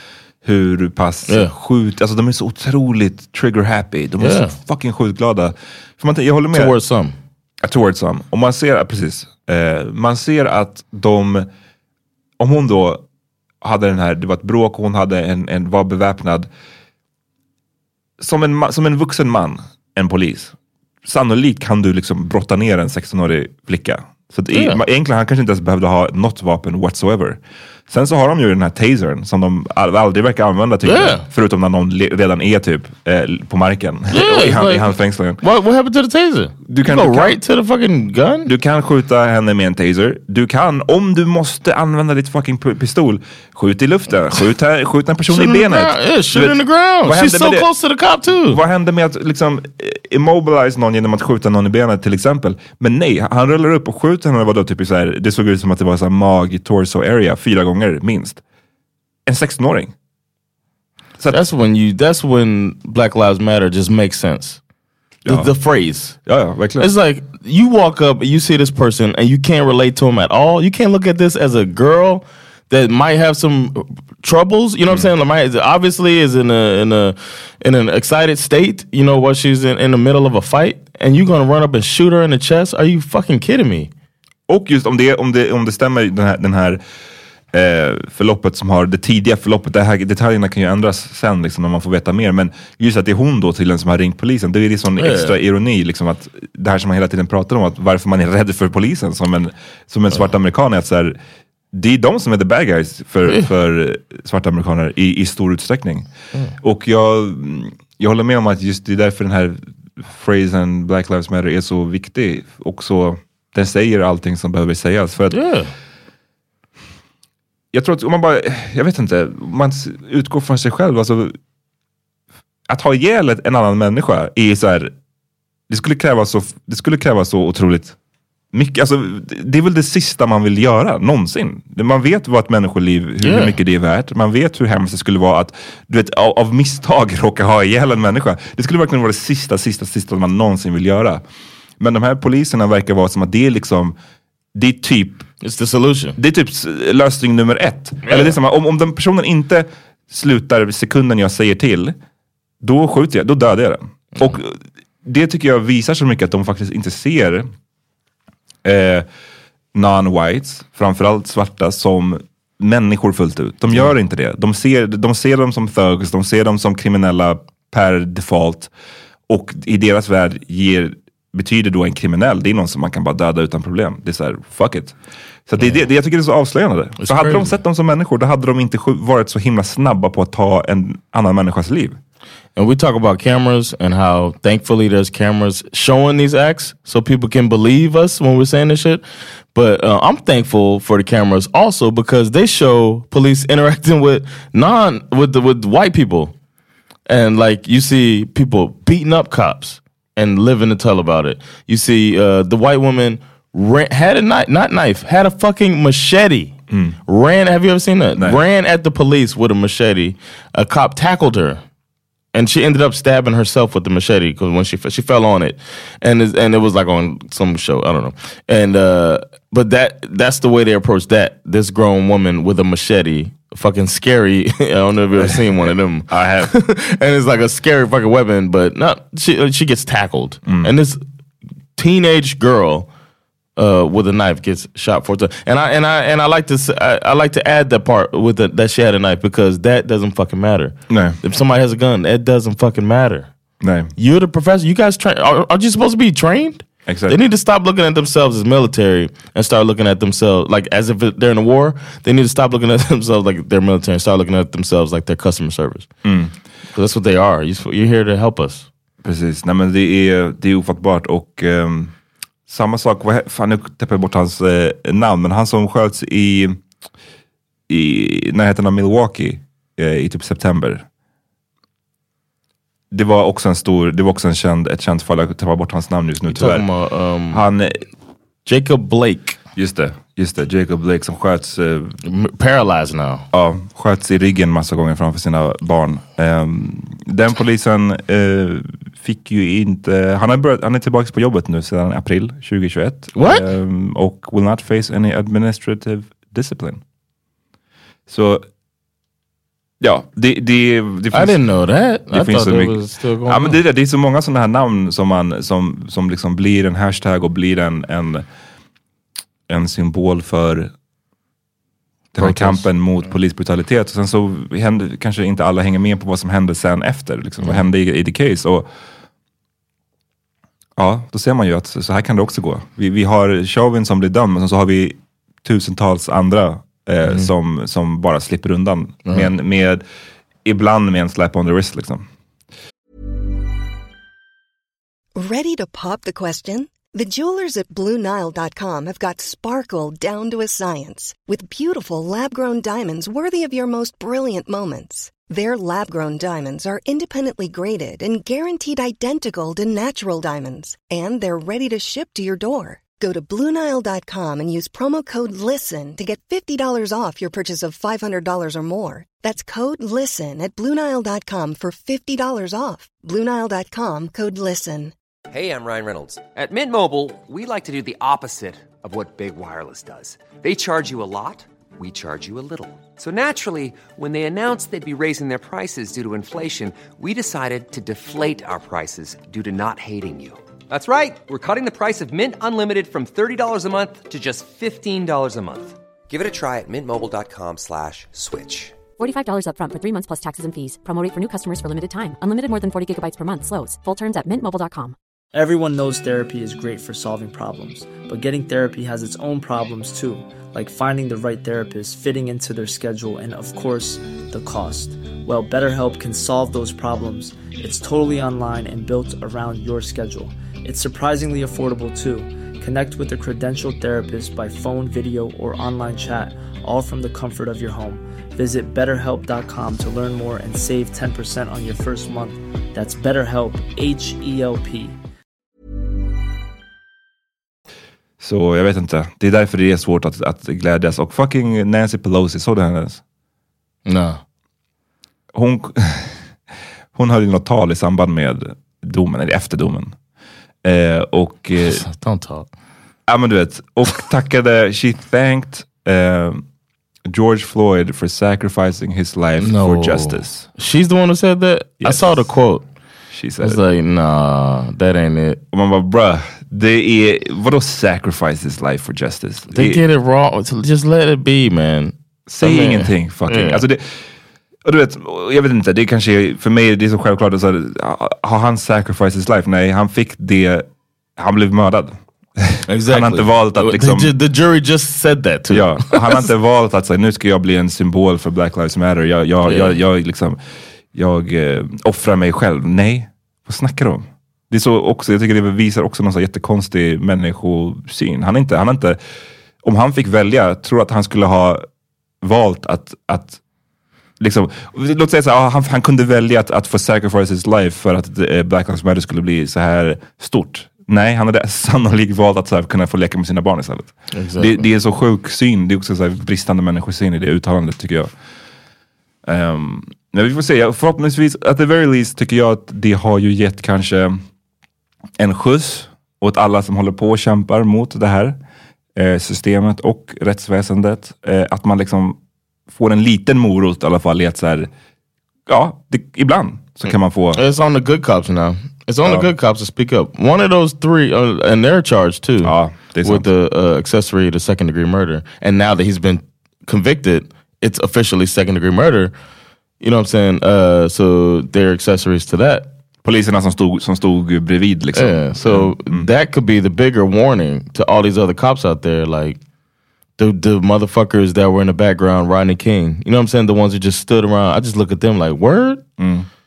Hur pass Ja. sjukt, alltså de är så otroligt trigger happy. De är Ja. så fucking skjutglada. För man, jag håller med. Towards some. Towards some. Och man ser, precis. Eh, man ser att de, om hon då hade den här, det var ett bråk, hon hade en, en, var beväpnad. Som en, som en vuxen man, en polis. Sannolikt kan du liksom brotta ner en 16-årig flicka. Så att e- egentligen han kanske inte ens behövde ha något vapen whatsoever. Sen så har de ju den här tasern som de al- aldrig verkar använda typ. Ja. Förutom när någon redan är typ eh, på marken. Yeah, I, hand, like- I handfängslingen. What what happened to the taser? Du kan- you go kan- right to the fucking gun. Du kan skjuta henne med en taser. Du kan, om du måste använda ditt fucking pistol, skjut i luften. Skjut, här, skjut en person i benet. Yeah, shoot vet, in the ground. She's hände so det? close to the cop too. Vad händer med att liksom immobilize någon genom att skjuta någon i benet till exempel? Men nej, han rullar upp och skjuter henne, vadå, typ så här, det såg ut som att det var så här mag, torso area, fyra gånger minst. En 16-åring. Så att, That's when you. That's when Black Lives Matter just makes sense. The, the phrase. ja, ja, verkligen. It's like you walk up and you see this person and you can't relate to him at all. You can't look at this as a girl that might have some troubles. You know what I'm saying? Might, obviously is in a in a in an excited state. You know what she's in in the middle of a fight, and you're gonna run up and shoot her in the chest? Are you fucking kidding me? Och just om det, om det, om det stämmer, den här, den här eh, förloppet som har det tidiga förloppet, det här, detaljerna kan ju ändras sen liksom, när man får veta mer. Men just att det är hon då tydligen som har ringt polisen, det är det sån extra ironi. Liksom, att det här som man hela tiden pratar om, att varför man är rädd för polisen som en, som en svart amerikan. Är att så här, det är de som är the bad guys för, för svarta amerikaner i, i stor utsträckning. Och jag, jag håller med om att just det är därför den här phrasen Black Lives Matter är så viktig. Och så, den säger allting som behöver sägas. För att Yeah. jag tror att om man bara, jag vet inte, man utgår från sig själv. Alltså, att ha ihjäl en annan människa är så här, det skulle kräva så, det skulle så otroligt mycket. Alltså, det- är väl det sista man vill göra, någonsin. Man vet vad ett människoliv, hur, hur Yeah. mycket det är värt. Man vet hur hemskt det skulle vara att du vet, av, av misstag råka ha ihjäl en människa. Det skulle verkligen vara det sista, sista, sista man någonsin vill göra. Men de här poliserna verkar vara som att det är liksom, det är typ It's the solution. det är typ lösning nummer ett. Eller det är samma, om, om den personen inte slutar sekunden jag säger till, då skjuter jag, då dödar jag den. Och det tycker jag visar så mycket att de faktiskt inte ser eh, non-whites, framförallt svarta, som människor fullt ut. De gör inte det. De ser, de ser dem som thugs, de ser dem som kriminella per default. Och i deras värld ger, betyder då en kriminell, det är någon som man kan bara döda utan problem. Det är såhär, fuck it. Så det, det, det, jag tycker det är så avslöjande. För hade de sett dem som människor, då hade de inte varit så himla snabba på att ta en annan människas liv. And we talk about cameras and how thankfully there's cameras showing these acts so people can believe us when we're saying this shit. But uh, I'm thankful for the cameras also because they show police interacting with non with the with white people. And like you see people beating up cops and living to tell about it. You see uh, the white woman ran, had a knife, not knife, had a fucking machete. Ran. Have you ever seen that? Ran at the police with a machete. A cop tackled her and she ended up stabbing herself with the machete because when she she fell on it, and it, and it was like on some show I don't know, and uh, but that that's the way they approach that. This grown woman with a machete, fucking scary. I don't know if you've ever seen one of them. I have. and it's like a scary fucking weapon, but not she she gets tackled, and this teenage girl uh, with a knife gets shot four times. And I and I and I like to I like to add that part with the, that she had a knife because that doesn't fucking matter. No. If somebody has a gun, it doesn't fucking matter. Nej. You're the professor. You guys train. Are, are you supposed to be trained? Exactly. They need to stop looking at themselves as military and start looking at themselves like as if they're in a war. They need to stop looking at themselves like they're military and start looking at themselves like they're customer service. 'Cause that's what they are. You- You're here to help us. Precis, nej men det är, det är ofattbart och ehm, samma sak, vad, fan nu tappade jag bort hans eh, namn, men han som sköts i, i närheten av Milwaukee eh, i typ september. Det var också en stor, det var också en känd, ett känt fall, jag tappar bort hans namn just nu tyvärr. about um, Han, Jacob Blake. just det, Just det, Jacob Blake som sköts, eh, Paralyzed now. ja, sköts i ryggen massa gånger framför sina barn. Ehm, den polisen eh, fick ju inte, han, har börjat, han är tillbaka på jobbet nu sedan april 2021. What? Ehm, och will not face any administrative discipline. Så ja, det, det, det I finns... didn't know that. I Det finns thought så mycket. Ja, men det, är det, det är så många sådana här namn som, man, som, som liksom blir en hashtag och blir en, en, en symbol för den här kampen mot polisbrutalitet. Och sen så händer, kanske inte alla hänger med på vad som händer sen efter. Liksom, Vad hände i, i the case? Och, ja, då ser man ju att så här kan det också gå. Vi, vi har Chauvin som blir dömd, men sen så har vi tusentals andra eh, som, som bara slipper undan. Med, en- med, ibland med en slap on the wrist. Liksom. Ready to pop the question? The jewelers at BlueNile.com have got sparkle down to a science with beautiful lab grown diamonds worthy of your most brilliant moments. Their lab grown diamonds are independently graded and guaranteed identical to natural diamonds, and they're ready to ship to your door. Go to BlueNile.com and use promo code LISTEN to get $50 off your purchase of $500 or more. That's code LISTEN at BlueNile.com for $50 off. BlueNile.com code LISTEN. Hey, I'm Ryan Reynolds. At Mint Mobile, we like to do the opposite of what Big Wireless does. They charge you a lot, we charge you a little. So naturally, when they announced they'd be raising their prices due to inflation, we decided to deflate our prices due to not hating you. That's right. We're cutting the price of Mint Unlimited from $30 a month to just $15 a month. Give it a try at mintmobile.com slash switch. $45 upfront for three months plus taxes and fees. Promo rate for new customers for limited time. Unlimited more than 40 gigabytes per month. Slows. Full terms at mintmobile.com. Everyone knows therapy is great for solving problems, but getting therapy has its own problems too, like finding the right therapist, fitting into their schedule, and of course, the cost. Well, BetterHelp can solve those problems. It's totally online and built around your schedule. It's surprisingly affordable too. Connect with a credentialed therapist by phone, video, or online chat, all from the comfort of your home. Visit betterhelp.com to learn more and save 10% on your first month. That's BetterHelp, H E L P. Så jag vet inte. Det är därför det är svårt att, att glädjas. Och fucking Nancy Pelosi, såg du hennes? No. Hon, hon höll ju något tal i samband med domen, eller efter domen. Eh, och, eh, talk. ja men du vet, och tackade, she thanked eh, George Floyd for sacrificing his life No. for justice. She's the one who said that? I Yes. saw the quote. She said was it. like, nah, that ain't it. Och man bara bruh, det är, vadå sacrifice his life for justice? They Det- get it wrong. Just let it be, man. Säg I mean, ingenting fucking. yeah. Alltså det, och du vet, jag vet inte, det kanske är, för mig är det så självklart. att Så har han sacrificed his life? Nej, han fick det, han blev mördad. Exactly. Han har inte valt att The liksom... ju- the, jury just said that too. Ja, han har inte valt att säga nu ska jag bli en symbol för Black Lives Matter. Jag, jag, Yeah. jag, jag, liksom, jag eh, offrar mig själv. Nej, vad snackar du om? Det är så också, jag tycker det visar också någon jättekonstig människosyn. Han, inte, han inte, om han fick välja, tror att han skulle ha valt att, att Liksom, låt säga så här, han, han kunde välja att, att få sacrifice his life för att eh, Black Lives Matter skulle bli så här stort. Nej, han hade sannolikt valt att så här, kunna få leka med sina barn istället. Exactly. Det, det är så sjuk syn, det är också så här bristande människosyn i det uttalandet tycker jag. Um, vi får se, förhoppningsvis, at the very least tycker jag att det har ju gett kanske en skjuts åt alla som håller på och kämpar mot det här eh, systemet och rättsväsendet. Eh, att man liksom får en liten morot i alla fall i att så här, ja, det, ibland så kan man få It's on the good cops now. It's on Oh. the good cops to speak up. One of those three, uh, and they're charged too Ja, with the uh, accessory to second degree murder. And now that he's been convicted, it's officially second degree murder. You know what I'm saying? Uh, so they're accessories to that. poliserna som stod, som stod bredvid. Liksom. Yeah. So that could be the bigger warning to all these other cops out there, like the the motherfuckers that were in the background, Rodney King. You know what I'm saying? The ones who just stood around. I just look at them like, word.